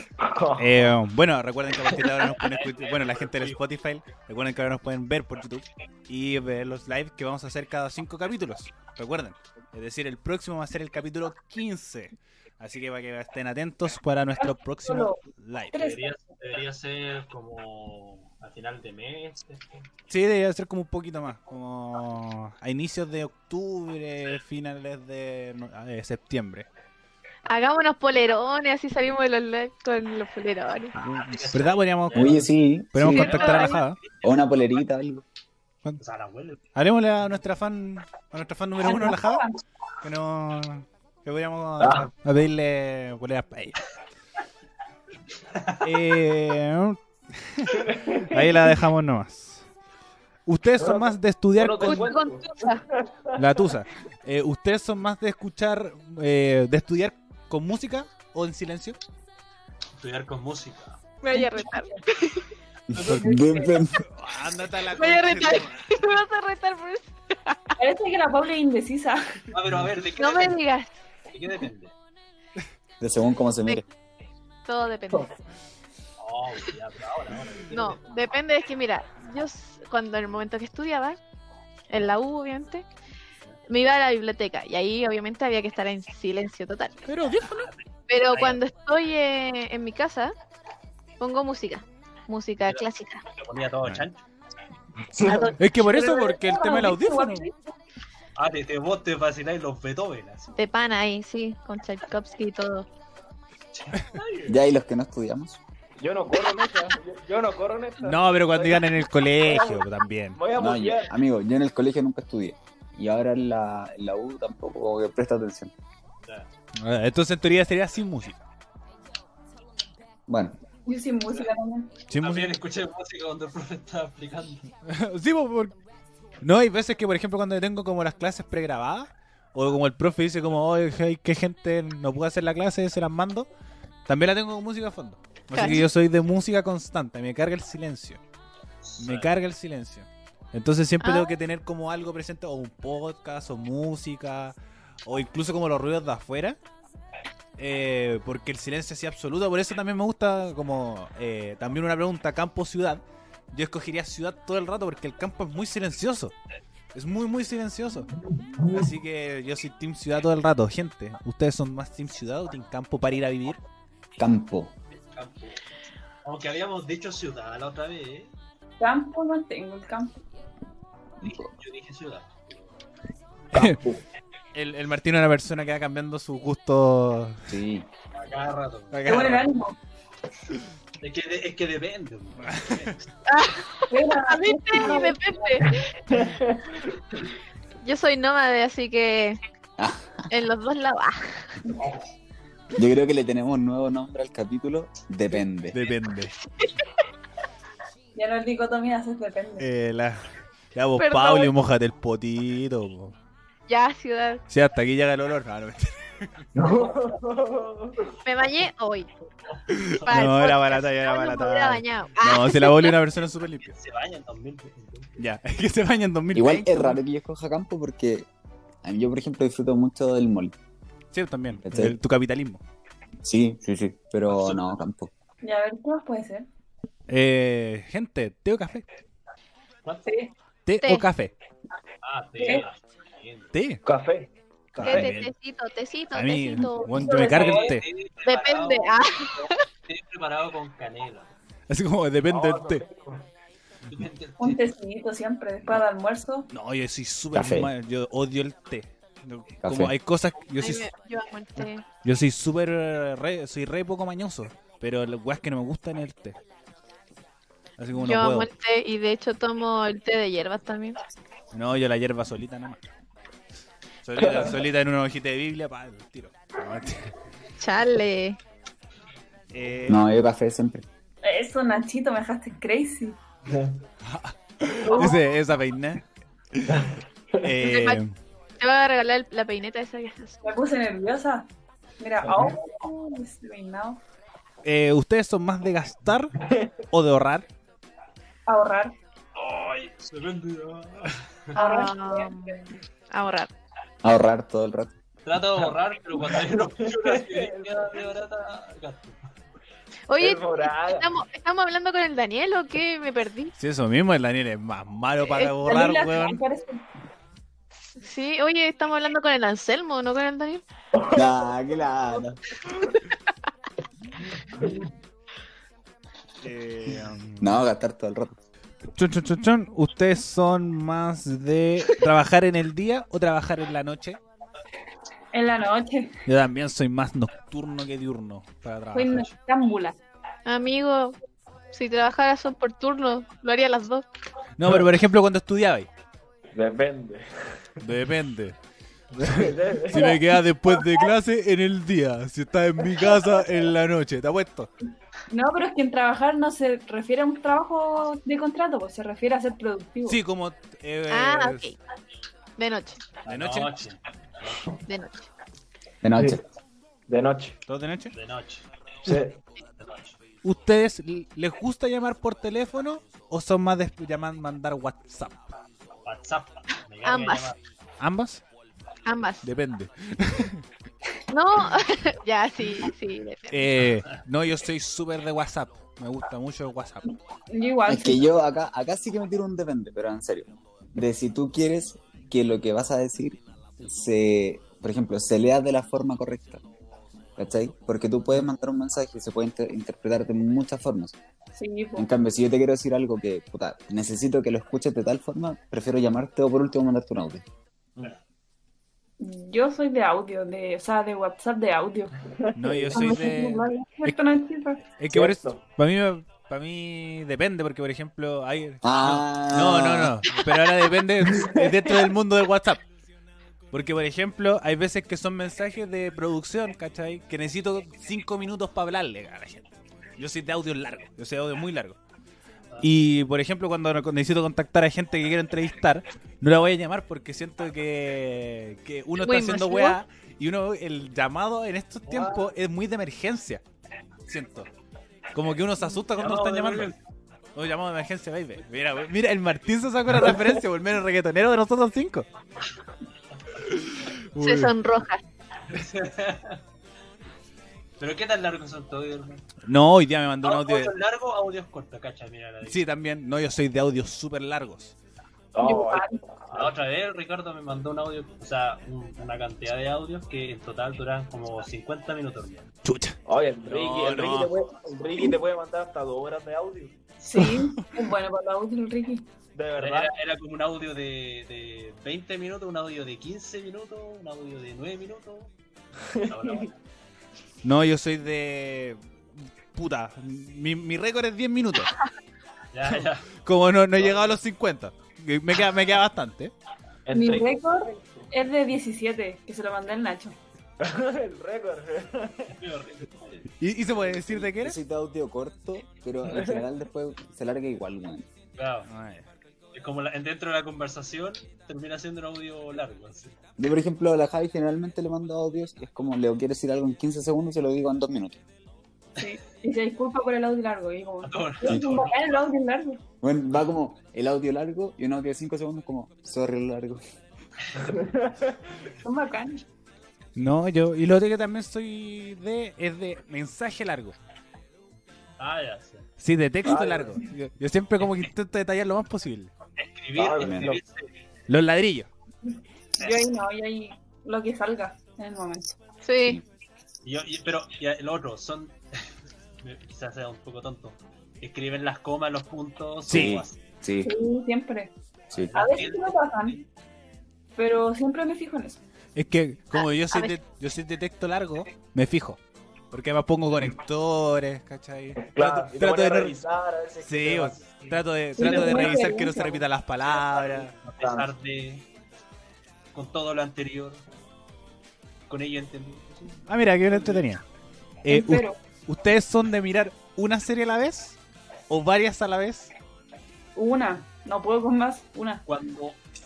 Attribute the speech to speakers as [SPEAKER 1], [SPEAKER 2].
[SPEAKER 1] Eh, bueno, recuerden que a partir de ahora nos pueden escuchar. Bueno, la gente del Spotify, recuerden que ahora nos pueden ver por YouTube y ver los lives que vamos a hacer cada cinco capítulos. Recuerden, es decir, el próximo va a ser el capítulo 15. Así que para que estén atentos para nuestro próximo live.
[SPEAKER 2] Tres.
[SPEAKER 3] Debería, debería ser como a final de mes. este.
[SPEAKER 1] Sí, debería ser como un poquito más, como a inicios de octubre, finales de, no- ah, de septiembre.
[SPEAKER 4] Hagámonos polerones, así salimos de los live con los polerones.
[SPEAKER 1] ¿Verdad? Podríamos,
[SPEAKER 5] Oye, sí,
[SPEAKER 1] podríamos
[SPEAKER 5] sí.
[SPEAKER 1] contactar a la Jada.
[SPEAKER 5] o una polerita, algo.
[SPEAKER 3] O sea, la abuela.
[SPEAKER 1] Hablemosle a nuestra fan, a nuestra fan número uno, la Jada, que no, que podríamos
[SPEAKER 6] Ah.
[SPEAKER 1] a pedirle poleras para ella. Eh, ahí la dejamos nomás. Ustedes son más de estudiar
[SPEAKER 6] Solo te
[SPEAKER 1] con
[SPEAKER 4] Con,
[SPEAKER 6] cuento.
[SPEAKER 4] con tusa.
[SPEAKER 1] la tusa. Eh, ¿Ustedes son más de escuchar, eh, de estudiar con música o en silencio?
[SPEAKER 3] Estudiar con música.
[SPEAKER 4] Me voy a retar.
[SPEAKER 5] Bien, bien.
[SPEAKER 1] Ándate a la
[SPEAKER 4] Voy a
[SPEAKER 1] concha de tu madre.
[SPEAKER 4] retar. Me vas a retar por eso.
[SPEAKER 2] Parece que la Paula es indecisa.
[SPEAKER 3] Ah, pero a ver, ¿de qué,
[SPEAKER 4] No me
[SPEAKER 3] depende?
[SPEAKER 4] digas.
[SPEAKER 3] ¿De qué depende?
[SPEAKER 5] De según cómo se mire.
[SPEAKER 4] Todo depende.
[SPEAKER 3] Oh, ya, pero ahora, ahora.
[SPEAKER 4] No, depende. Es que mira, yo s- cuando en el momento que estudiaba, en la U, obviamente, me iba a la biblioteca y ahí, obviamente, había que estar en silencio total.
[SPEAKER 1] Pero
[SPEAKER 4] Pero cuando estoy eh, en mi casa, pongo música. Música clásica.
[SPEAKER 3] Te ponía todo chancho.
[SPEAKER 4] A to-
[SPEAKER 1] es que por eso, porque el tema del audífono.
[SPEAKER 3] Ah, te, te, vos te fascináis los Beethoven. Así.
[SPEAKER 4] De pan ahí, sí, con Tchaikovsky y todo.
[SPEAKER 5] Ya, y los que no estudiamos.
[SPEAKER 6] yo no corro en esta. Yo, yo no corro en esta.
[SPEAKER 1] No, pero cuando iban en el colegio también.
[SPEAKER 6] Voy a
[SPEAKER 5] No, yo-
[SPEAKER 6] mutear.
[SPEAKER 5] amigo, yo en el colegio nunca estudié. Y ahora en la, en la U tampoco, como que presta atención.
[SPEAKER 1] Ah, Entonces en teoría sería sin música.
[SPEAKER 5] Bueno,
[SPEAKER 2] Yo sin música también.
[SPEAKER 1] Sin música.
[SPEAKER 3] También escuché música cuando el profe estaba explicando.
[SPEAKER 1] Sí, po, por- No, hay veces que, por ejemplo, cuando tengo como las clases pregrabadas, o como el profe dice como, oye, hey, qué gente no pudo hacer la clase, se las mando, también la tengo con música a fondo. Así
[SPEAKER 4] Claro.
[SPEAKER 1] que yo soy de música constante, me carga el silencio. Me
[SPEAKER 3] Sí.
[SPEAKER 1] carga el silencio. Entonces siempre
[SPEAKER 4] Ah.
[SPEAKER 1] tengo que tener como algo presente, o un podcast, o música, o incluso como los ruidos de afuera. eh, porque el silencio es así absoluto. Por eso también me gusta como eh, también una pregunta, campo o ciudad. Yo escogería ciudad todo el rato porque el campo es muy silencioso. Es muy, muy silencioso. Así que yo soy Team Ciudad todo el rato, gente. ¿Ustedes son más Team Ciudad o Team Campo para ir a vivir?
[SPEAKER 5] Campo.
[SPEAKER 3] Campo. Aunque habíamos dicho ciudad la otra vez, ¿eh?
[SPEAKER 2] Campo no tengo, el campo.
[SPEAKER 3] Dije- yo dije ciudad.
[SPEAKER 1] El, el Martín es una persona que va cambiando sus gustos.
[SPEAKER 5] Sí.
[SPEAKER 3] A cada rato.
[SPEAKER 1] a
[SPEAKER 2] Qué buen
[SPEAKER 1] cada rato.
[SPEAKER 2] ánimo.
[SPEAKER 3] Es que, de- es que depende. po.
[SPEAKER 4] A mí me depende. Yo soy nómade, así que en los dos lados. Ah,
[SPEAKER 5] Yo creo que le tenemos nuevo nombre al capítulo. Depende.
[SPEAKER 1] Depende.
[SPEAKER 2] Ya las dicotomías es depende.
[SPEAKER 1] Eh, la, ya vos,
[SPEAKER 4] Perdón.
[SPEAKER 1] Pablo, mojate el potito. po.
[SPEAKER 4] Ya, ciudad.
[SPEAKER 1] Sí, hasta aquí llega el olor. Ah, no, mentira.
[SPEAKER 4] Me bañé hoy.
[SPEAKER 1] No, era
[SPEAKER 4] el podcast.
[SPEAKER 1] barata, ya era
[SPEAKER 4] No, no me
[SPEAKER 1] barata.
[SPEAKER 4] hubiera bañado. Ah,
[SPEAKER 1] No, si la Pablo es una persona súper limpia.
[SPEAKER 3] Se baña en 2020.
[SPEAKER 1] Ya, que se baña en 2020.
[SPEAKER 5] Igual es raro que yo escoja campo porque a mí yo, por ejemplo, disfruto mucho del mall.
[SPEAKER 1] Sí, también.
[SPEAKER 5] ¿Cachai?
[SPEAKER 1] el- tu capitalismo.
[SPEAKER 5] Sí, sí, sí. Pero no, campo.
[SPEAKER 2] Y a ver, ¿qué más puede ser?
[SPEAKER 1] Eh, gente, ¿té o café?
[SPEAKER 3] ¿Cuánto?
[SPEAKER 2] Sí.
[SPEAKER 1] ¿Té,
[SPEAKER 4] Té.
[SPEAKER 1] o café?
[SPEAKER 3] Ah,
[SPEAKER 2] ¿Qué?
[SPEAKER 3] tela. Bien.
[SPEAKER 1] ¿Té?
[SPEAKER 6] Café.
[SPEAKER 4] té, té,
[SPEAKER 1] bien.
[SPEAKER 4] tecito, tecito,
[SPEAKER 1] A mí,
[SPEAKER 4] tecito.
[SPEAKER 1] bueno, yo me cargo el té.
[SPEAKER 3] Té preparado-
[SPEAKER 4] Depende. Ah,
[SPEAKER 3] té preparado con canela.
[SPEAKER 1] Así como depende
[SPEAKER 6] No,
[SPEAKER 1] del té.
[SPEAKER 6] no.
[SPEAKER 3] Depende del
[SPEAKER 2] Un
[SPEAKER 3] té.
[SPEAKER 2] tecito siempre después del almuerzo.
[SPEAKER 1] No, yo soy súper
[SPEAKER 5] Café.
[SPEAKER 1] mal, Yo odio el té. No,
[SPEAKER 5] Café.
[SPEAKER 1] Como hay cosas. Yo
[SPEAKER 4] ay,
[SPEAKER 1] soy,
[SPEAKER 4] me- yo amo el té.
[SPEAKER 1] yo soy súper. eh, Re, soy re poco mañoso. Pero las weas que no me gustan es el té. Así como
[SPEAKER 4] Yo
[SPEAKER 1] no
[SPEAKER 4] amo
[SPEAKER 1] puedo.
[SPEAKER 4] el té y de hecho tomo el té de hierbas también.
[SPEAKER 1] No, yo la hierba solita nomás. Solita, solita en una hojita de Biblia, pa, el tiro.
[SPEAKER 4] Chale.
[SPEAKER 1] Eh,
[SPEAKER 5] No, yo café siempre.
[SPEAKER 2] Eso, Nachito, me dejaste crazy.
[SPEAKER 1] ese- esa peina. Eh,
[SPEAKER 4] Te voy a regalar el- la peineta esa que estás.
[SPEAKER 2] Me puse nerviosa. Mira,
[SPEAKER 6] Ajá.
[SPEAKER 2] oh, ese peinado.
[SPEAKER 1] eh, ¿Ustedes son más de gastar o de ahorrar?
[SPEAKER 2] Ahorrar.
[SPEAKER 3] Ay, se vende. ah.
[SPEAKER 2] Ahorrar.
[SPEAKER 4] Ah. Ahorrar.
[SPEAKER 5] Ahorrar todo el rato.
[SPEAKER 3] Trato de borrar, pero cuando hay una fibra de barata, gasto.
[SPEAKER 4] Oye,
[SPEAKER 6] Es morada.
[SPEAKER 4] ¿estamos, ¿estamos hablando con el Daniel o qué? Me perdí.
[SPEAKER 1] Si eso mismo, el Daniel es más malo para
[SPEAKER 2] Eh,
[SPEAKER 1] borrar,
[SPEAKER 2] Dalila,
[SPEAKER 1] weón.
[SPEAKER 2] parece-
[SPEAKER 4] Sí, oye, estamos hablando con el Anselmo, no con el Daniel.
[SPEAKER 5] Ah, claro.
[SPEAKER 1] Eh, um,
[SPEAKER 5] No, gastar todo el rato.
[SPEAKER 1] chun, chun, chun, chun. ¿Ustedes son más de trabajar en el día o trabajar en la noche?
[SPEAKER 2] En la noche.
[SPEAKER 1] Yo también soy más nocturno que diurno para trabajar.
[SPEAKER 2] Fui en noctámbula.
[SPEAKER 4] Amigo, si trabajaras son por turno, lo haría a las dos.
[SPEAKER 1] No, pero por ejemplo, cuando estudiaba,
[SPEAKER 6] Depende.
[SPEAKER 1] depende. Si me quedas después de clase, en el día. Si estás en mi casa, en la noche. ¿Te apuesto?
[SPEAKER 2] No, pero es que en trabajar no se refiere a un trabajo de contrato, pues se refiere a ser productivo.
[SPEAKER 1] Sí, como... eh,
[SPEAKER 4] Ah, ok. De noche,
[SPEAKER 1] ¿De noche?
[SPEAKER 4] de noche.
[SPEAKER 5] De noche.
[SPEAKER 6] De noche.
[SPEAKER 1] ¿Todo de noche?
[SPEAKER 3] De noche.
[SPEAKER 6] Sí.
[SPEAKER 3] De noche.
[SPEAKER 1] ¿Ustedes l- les gusta llamar por teléfono o son más de llamar, mandar WhatsApp?
[SPEAKER 3] WhatsApp. me carga
[SPEAKER 4] Ambas.
[SPEAKER 3] llamar.
[SPEAKER 1] ¿Ambas?
[SPEAKER 4] Ambas.
[SPEAKER 1] Depende.
[SPEAKER 4] No, ya, sí, sí. de-
[SPEAKER 1] Eh, no, yo soy súper de WhatsApp. Me gusta mucho el WhatsApp.
[SPEAKER 2] Yo igual.
[SPEAKER 5] Es que yo acá, acá sí que me tiro un depende, pero en serio. De si tú quieres que lo que vas a decir se, por ejemplo, se lea de la forma correcta. ¿Cachai? Porque tú puedes mandar un mensaje y se puede inter- interpretar de muchas formas.
[SPEAKER 2] Sí,
[SPEAKER 5] En
[SPEAKER 2] pues.
[SPEAKER 5] cambio, si yo te quiero decir algo que, puta, necesito que lo escuches de tal forma, prefiero llamarte o por último mandarte un audio.
[SPEAKER 2] Yo soy de audio, de, o sea, de WhatsApp de audio.
[SPEAKER 1] No, yo soy de...
[SPEAKER 2] Esto no es chifa.
[SPEAKER 1] Es que por
[SPEAKER 6] Cierto.
[SPEAKER 1] eso... Para mí, me- para mí depende, porque por ejemplo hay...
[SPEAKER 5] Ah.
[SPEAKER 1] No, no, no. Pero ahora depende es dentro del mundo del WhatsApp. Porque, por ejemplo, hay veces que son mensajes de producción, ¿cachai? Que necesito cinco minutos para hablarle a la gente. Yo soy de audio largo, yo soy de audio muy largo. Y, por ejemplo, cuando necesito contactar a gente que quiero entrevistar, no la voy a llamar porque siento que, que uno
[SPEAKER 4] Muy
[SPEAKER 1] está haciendo
[SPEAKER 4] masivo.
[SPEAKER 1] weá y uno, el llamado en estos tiempos es muy de emergencia. Siento. Como que uno se asusta cuando lo están llamando. Un llamado de emergencia, baby. Mira, we- mira, el Martín se sacó la referencia, por menos reggaetonero de nosotros cinco.
[SPEAKER 4] Se sonroja.
[SPEAKER 3] Pero qué tan largos son todos, hermano.
[SPEAKER 1] No, hoy día me mandó un audio.
[SPEAKER 3] Audios
[SPEAKER 1] de-
[SPEAKER 3] largos, audios cortos, cacha, mira la
[SPEAKER 1] Sí, también. No, yo soy de audios súper largos.
[SPEAKER 6] Oh,
[SPEAKER 2] ah,
[SPEAKER 3] La otra vez Ricardo me mandó un audio, o sea, un- una cantidad de audios que en total duran como 50 minutos.
[SPEAKER 1] Chucha.
[SPEAKER 6] Oye, el Ricky,
[SPEAKER 1] No,
[SPEAKER 6] el, Ricky
[SPEAKER 1] no.
[SPEAKER 6] Te puede, el Ricky te puede mandar hasta dos horas de audio.
[SPEAKER 2] Sí, es bueno pues para la útil, Ricky.
[SPEAKER 6] De
[SPEAKER 3] Era,
[SPEAKER 6] verdad.
[SPEAKER 3] era- era como un audio de, de 20 minutos, un audio de 15 minutos, un audio de 9 minutos. No, no, no.
[SPEAKER 1] No, yo soy de. Puta. Mi, mi récord es 10 minutos.
[SPEAKER 3] Ya, ya.
[SPEAKER 1] Como no, no he llegado a los 50. que Me queda, me queda bastante.
[SPEAKER 2] Mi
[SPEAKER 6] Entre-
[SPEAKER 2] récord es de 17, que se lo mandé al Nacho.
[SPEAKER 6] el récord.
[SPEAKER 1] ¿Y, y se puede decir de qué
[SPEAKER 5] Yo
[SPEAKER 1] era?
[SPEAKER 5] soy de audio corto, pero en general después se larga igual, weón.
[SPEAKER 3] Claro,
[SPEAKER 1] Ay.
[SPEAKER 3] es como la- dentro de la conversación termina siendo un audio largo. así.
[SPEAKER 5] Yo, por ejemplo, a la Javi generalmente le mando audios y es como, le quiero decir algo en 15 segundos, se lo digo en 2 minutos.
[SPEAKER 2] Sí. Y se disculpa por el audio largo. Y como,
[SPEAKER 3] A todo- a
[SPEAKER 2] es un
[SPEAKER 3] todo-
[SPEAKER 2] bacán el audio largo.
[SPEAKER 5] Bueno, va como el audio largo y un audio de 5 segundos como, sorry el largo.
[SPEAKER 2] Son bacanes.
[SPEAKER 1] No, yo. Y lo otro que también soy de. Es de mensaje largo.
[SPEAKER 3] Ah, ya, sí.
[SPEAKER 1] Sí, de texto
[SPEAKER 6] Vale.
[SPEAKER 1] largo. Yo, yo siempre como que intento detallar lo más posible.
[SPEAKER 3] Escribir,
[SPEAKER 6] Ah,
[SPEAKER 3] escribir,
[SPEAKER 6] bien.
[SPEAKER 1] Los ladrillos.
[SPEAKER 2] Yo ahí no, yo ahí lo que salga en el momento.
[SPEAKER 4] Sí.
[SPEAKER 3] Yo- y- pero y el otro, son. quizás sea un poco tonto. Escriben las comas, los puntos.
[SPEAKER 1] Sí.
[SPEAKER 3] o así.
[SPEAKER 5] Sí,
[SPEAKER 2] Sí, siempre.
[SPEAKER 5] sí.
[SPEAKER 2] A veces no pasan, pero siempre me fijo en eso.
[SPEAKER 1] Es que como yo soy,
[SPEAKER 4] ver.
[SPEAKER 1] de, yo soy de texto largo, me fijo. Porque además pongo conectores, ¿cachai?
[SPEAKER 6] Claro,
[SPEAKER 1] trato,
[SPEAKER 6] y te
[SPEAKER 1] trato
[SPEAKER 6] pones
[SPEAKER 1] de
[SPEAKER 6] a
[SPEAKER 1] no-
[SPEAKER 6] revisar a veces.
[SPEAKER 1] Sí,
[SPEAKER 6] que-
[SPEAKER 1] bueno, trato de,
[SPEAKER 2] Sí,
[SPEAKER 1] trato
[SPEAKER 2] lo
[SPEAKER 1] de
[SPEAKER 2] pongo en
[SPEAKER 1] revisar que no se
[SPEAKER 2] evidencia,
[SPEAKER 1] repitan las palabras.
[SPEAKER 3] A pesar de. Con todo lo anterior. Con ello entendí.
[SPEAKER 1] Ah, mira, qué entretenida. Eh, u-
[SPEAKER 2] pero,
[SPEAKER 1] ¿Ustedes son de mirar una serie a la vez? ¿O varias a la vez?
[SPEAKER 2] una, no puedo con más, una.
[SPEAKER 3] Cuando.